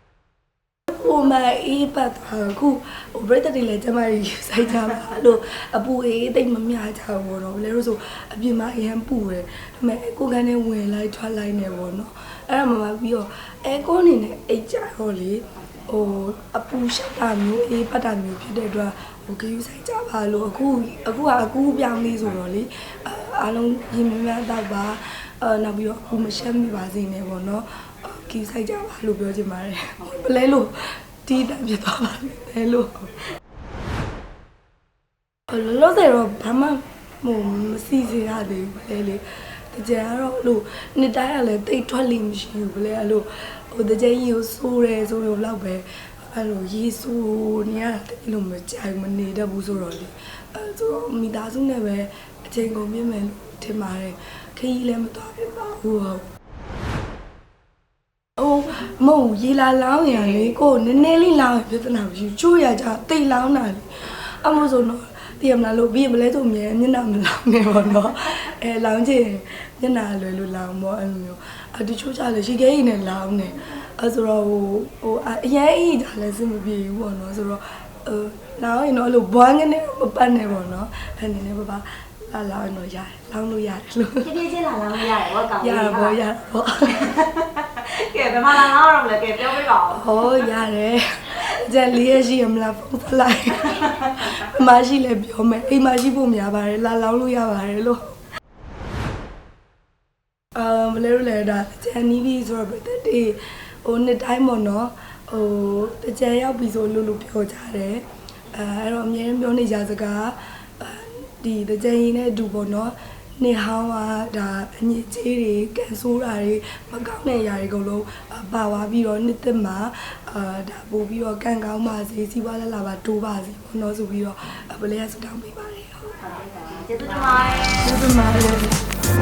ဟိုမအေးပတ်သွားခုဟိုဘရိတ်တွေလည်းကျမကြီးစိုက်ကြပါလို့အပူအေးတိတ်မမြကြဘူးတော့လေလို့ဆိုအပြင်မှာအရန်ပူတယ်ဒါပေမဲ့ကိုကန်းနဲ့ဝင်လိုက်ထွက်လိုက်နေပေါ့နော်အဲ့ဒါမှမပြီးတော့အဲကိုအနေနဲ့အိတ်ကြတော့လေဟိုအပူရှက်တာမျိုးအေးပတ်တာမျိုးဖြစ်တဲ့အတွက်ဟိုဂယူဆိုင်ကြပါလို့အခုအခုကအကူပြောင်းလေးဆိုတော့လေအားလုံးရင်မမြတ်တော့ပါအဲနောက်ပြီးတော့အခုမရှက်မိပါစေနဲ့ပေါ့နော်ကီးဆိုင်ကြပါလို့ပြောချင်ပါတယ်ဘလဲလို့ ဒီတန်ပြသွားပါလဲလို့လောလောဆယ်တော့ဘာမှဟိုမစီစေရသေးဘူးဘလဲလေတကြံကတော့လို့နှစ်တိုင်းကလည်းတိတ်ထွက်လိမ့်မရှိဘူးဘလဲအဲ့လိုဟိုတကြံကြီးကိုစိုးတယ်ဆိုလို့လောက်ပဲအဲ့လိုရေဆိုးနေရတာတိတ်လို့မကြိုက်မနေတတ်ဘူးဆိုတော့လေအဲဆိုတော့မိသားစုနဲ့ပဲအချိန်ကုန်ပြည့်မယ်လို့ထင်ပါတယ်ခရီးလည်းမသွားပြပါဘူးဟုတ်။အိုး မဟုတ်ရေလာလောင်းရလေကိုနည်းနည်းလေးလောင်းရပြဿနာမရှိချိုးရကြတိတ်လောင်းတာလေအမို့ဆိုတော့တည်ရမလားလို့ပြီးမလဲဆိုမြဲမျက်နှာမလောင်းနေပါတော့အဲလောင်းချင်မျက်နှာလွယ်လို့လောင်းပေါ့အဲ့လိုမျိုးအတူချိုးချလေရှိခဲရင်နဲ့လောင်းနေအဲဆိုတော့ဟိုဟိုအရင်အေးကြလဲစင်မပြေဘူးပေါ့နော်ဆိုတော့ဟိုလောင်းရင်တော့အဲ့လိုဘွားငနဲ့မပတ်နေပေါ့နော်အဲ့နေနေပါပါလာလောင်းရင်တော့ရတယ်လောင်းလို့ရတယ်လို့ဖြည်းဖြည်းချင်းလာလာလို့ရတယ်ဘောကောင်ရတာပေါ့ရတာပေါ့ ကဲဘယ်မှာလာတော့မလဲကဲပြောပြပါဦးဟောရတယ်။ကြံလေးရရှိရမလားဖုန်းသလိုက်။အမရှိလဲပြောမယ်။အိမ်မရှိဖို့များပါတယ်လာလောင်းလို့ရပါတယ်လို့။အာမလဲလို့လဲဒါကြံနီးပြီးဆိုတော့တက်တေးဟိုနှစ်တိုင်းပေါ့နော်။ဟိုတကြံရောက်ပြီဆိုလို့လို့ပြောကြတယ်။အဲအဲ့တော့အမြဲတမ်းပြောနေကြစကားအဲဒီတကြိမ်နဲ့အတူပေါ့နော် နေဟောင်းကဒါအညစ်အကြေးတွေကန်ဆိုးတာတွေမကောင်းတဲ့အရာတွေအကုန်လုံးအပါသွားပြီးတော့နှစ်သက်မှာအာဒါပို့ပြီးတော့ကံကောင်းပါစေစီးပွားလက်လာပါတိုးပါစေပေါ့နော်ဆိုပြီးတော့အပလေးကဆုတောင်းပေးပါတယ်ဟုတ်ကျေးဇူးတင်ပါတယ်ကျေးဇူးတင်ပါတ